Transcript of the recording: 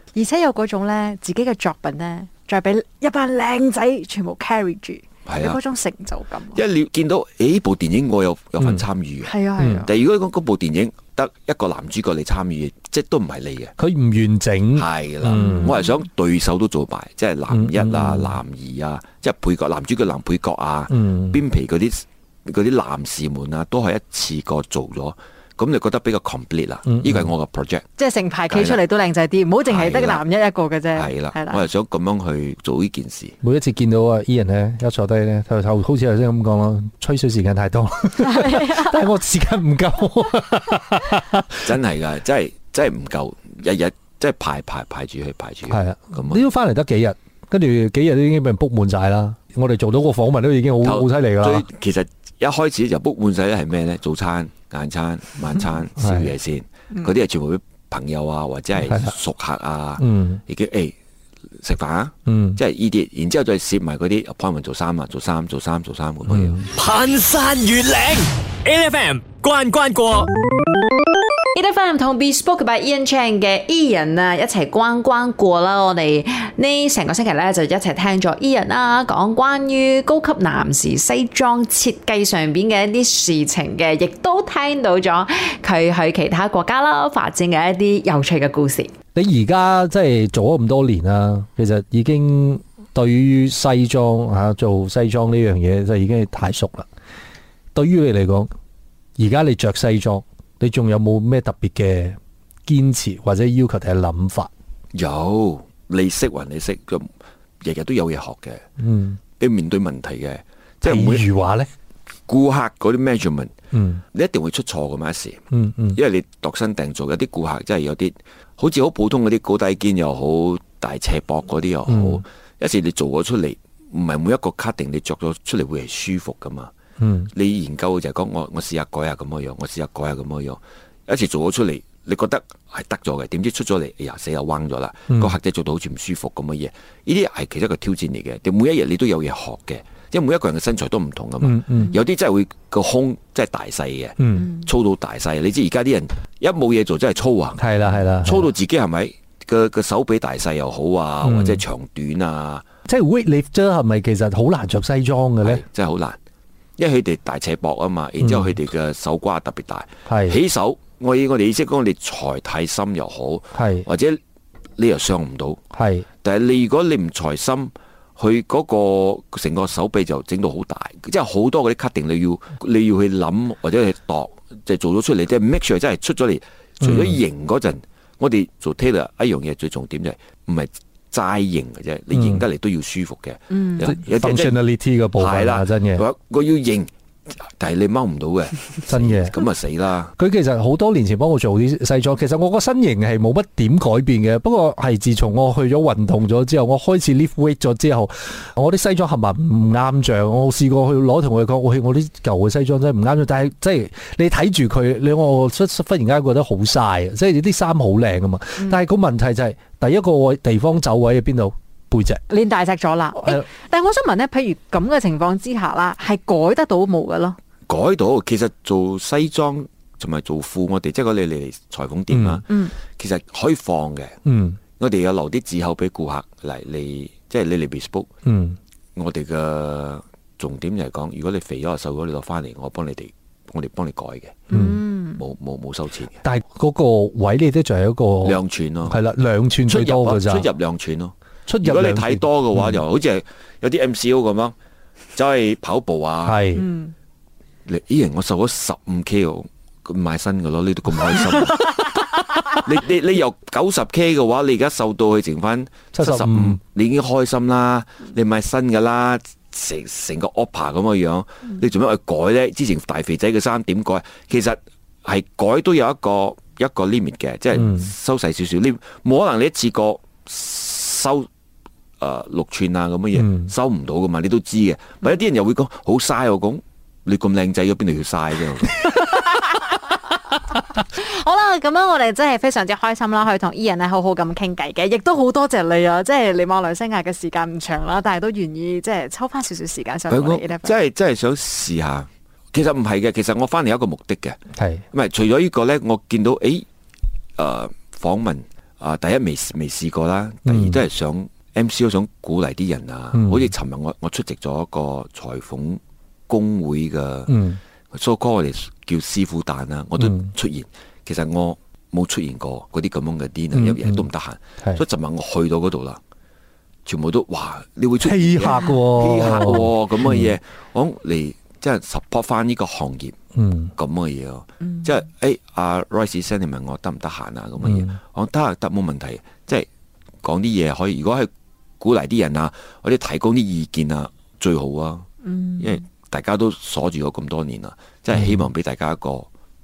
而且有嗰種咧，自己嘅作品咧，再俾一班靚仔全部 carry 住，係啊嗯有嗰種成就感。因為你見到誒部電影我有有嗯份參與嘅，係啊係啊，但係如果講嗰部電影得一個男主角你參與，即係都唔係你嘅。佢唔完整，係啦，嗯我係想對手都做埋，即係男一啊、男二啊，即係配角、男主角、男配角啊，嗯邊皮嗰啲嗰啲男士們啊，都係一次過做咗，咁就覺得比較 complete 啦。嗯呢個係我嘅 project，即係成排企出嚟都靚仔啲，唔好淨係得係啦男一一個嘅啫。係啦係，我係啦，想咁樣去做呢件事。每一次見到啊 Ian 咧，一坐低咧，就就好似頭先咁講咯，吹水時間太多， 但係我時間唔夠。真係㗎，真係真係唔夠，日日即係排排排住去排住去。係啊，咁你啊都翻嚟得幾日，跟住幾日都已經俾人 book 滿晒啦。我哋做到個訪問都已經好好犀利㗎啦。最其實一開始就 book 滿晒咧係咩呢？早餐、晏餐、嗯晚餐、宵夜先，嗰啲係全部俾朋友啊，或者係係啦熟客啊。嗯已經誒食飯啊，嗯，即係呢啲，然之後再攝埋嗰啲 appointment 做衫啊，做衫做衫做衫咁樣。嗯攀山越嶺，8FM 關關過。 e d f m 同 Bespoke by Ian Chan 嘅 Ian 啊，一齊關關過啦！我哋呢成個星期咧就一齊聽咗 Ian 啦，講關於高級男士西裝設計上邊嘅一啲事情嘅，亦都聽到咗佢去其他國家啦發展嘅一啲有趣嘅故事。你而家即係做咗咁多年啦，其實已經對於西裝嚇、啊做西裝呢樣嘢就已經係太熟啦。對於你嚟講，而家你着西裝，你仲有冇咩特別嘅堅持或者要求定係諗法？有你識還你識，咁日日都有嘢學嘅。嗯，你面對問題嘅，即係每譬如話咧，顧客嗰啲 measurement，嗯你一定會出錯嘅嘛一時，嗯嗯因為你度身訂造，有啲嗯顧客真係有啲好似好普通嗰啲高低肩又好，大斜膊嗰啲又好，有時你做咗出嚟，唔係每一個 cutting 你着咗出嚟會係舒服噶嘛。嗯你研究就係講我我試下改下咁嘅樣，我試下改下咁嘅樣，有時做咗出嚟，你覺得係得咗嘅，點知出咗嚟，哎呀死啦彎咗啦，個客仔做到好似唔舒服咁嘅嘢，呢啲係其中一個挑戰嚟嘅。你每一日你都有嘢學嘅，因為每一個人嘅身材都唔同噶嘛，有啲真係會個胸真係大細嘅，粗到大細。你知而家啲人一冇嘢做真係粗啊！係啦係啦，操到自己係咪個個手臂大細又好啊，或者係長短啊，即係 weightlifter 係咪其實好難着西裝嘅係咧？真係好難，因為佢哋大赤膊啊嘛，然之後佢哋嘅手瓜特別大，嗯係起手我以我哋意思講，你財太深又好，係或者你又上唔到，係但係你如果你唔財深。佢嗰個成個手臂就整到好大，即係好多嗰啲 cutting 你要你要去諗或者去度，即係做咗出嚟，即係 make sure 真係出嗯咗嚟。除咗型嗰陣，我哋做 tailor 一樣嘢最重點就係唔係齋型嘅啫，你型得嚟都要舒服嘅。嗯有有啲人真係 functionality 嘅部係分啦，啦，真嘅我我要型，但係你踎唔到 嘅，真嘅。咁啊死啦！佢其實好多年前幫我做啲西裝，其實我個身形係冇乜點改變嘅。不過係自從我去咗運動咗之後，我開始 lift weight 咗之後，我啲西裝合埋唔啱着。我試過去攞同佢講，我我啲舊嘅西裝真係唔啱着。但係即係你睇住佢，你我忽忽然間覺得好晒，即係啲衫好靚啊嘛。但係個問題就係、第一個地方走位喺邊度？背脊。練大隻咗啦。係誒但係我想問咧，譬如咁嘅情況之下啦，係改得到冇嘅咯。改到其實做西裝同埋做褲，我哋即係嗰啲嚟裁縫店啦，其實可以放嘅。嗯我哋有留啲字口俾顧客嚟，你即係你嚟 bespoke。嗯我哋嘅重點就係講，如果你肥咗又瘦咗，你攞翻嚟，我幫你哋，我哋幫你改嘅。嗯，冇冇冇收錢嘅，但係嗰個位你都仲有一個兩寸咯，係啦，兩寸出最入多啊㗎出咋。入兩寸咯。出入嗯如果你兩寸睇多嘅話，就好似係有啲 MCO 咁樣，走去跑步啊。係。你依然我瘦咗十五 K 喎，咁買新嘅咯，你都咁開心啊。你你你由九十 K 嘅話，你而家瘦到去剩翻75，你已經開心啦。你買新嘅啦，成成個 OPPA 咁嘅樣，你做咩去改呢？之前大肥仔嘅衫點改？其實係改都有一個一個 limit 嘅，即係收細少少。你冇可能你一次過收。誒、六寸啊咁嘅嘢收唔到噶嘛，你都知嘅。咪有啲人又會講好嘥啊我講，你咁靚仔，有邊度要嘥啫？我講好啦，咁樣我哋真係非常之開心啦，可以同 Ian 咧好好咁傾偈嘅，亦都好多謝你啊！即係你望來西亞嘅時間唔長啦，但係都願意即係抽翻少少時間上佢嚟講真係真係想試下。其實唔係嘅，其實我翻嚟有一個目的嘅，係唔係除咗呢個呢，我見到誒誒訪問啊、第一未未試過啦，嗯第二都係想 MCO 想鼓勵啲人啊，好似尋日我我出席咗一個裁縫工會嘅嗯 so call 我哋叫師傅誕啦，我都出現。其實我冇出現過嗰啲咁樣嘅 dinner，有日都唔得閒，嗯係所以尋日我去到嗰度啦，全部都哇，你會出現欺嘅客喎，哦欺客喎咁嘅嘢，我諗嚟即係 support 翻呢個行業嗯咁嘅嘢咯。即係誒，阿 Rice send 你問我得唔得閒啊咁嘅嘢，我講得啊得冇問題，即係講啲嘢可以，如果係鼓勵啲人啊，或者提供啲意見啊，最好啊，因為大家都鎖住咗咁多年啦，即係希望俾大家一個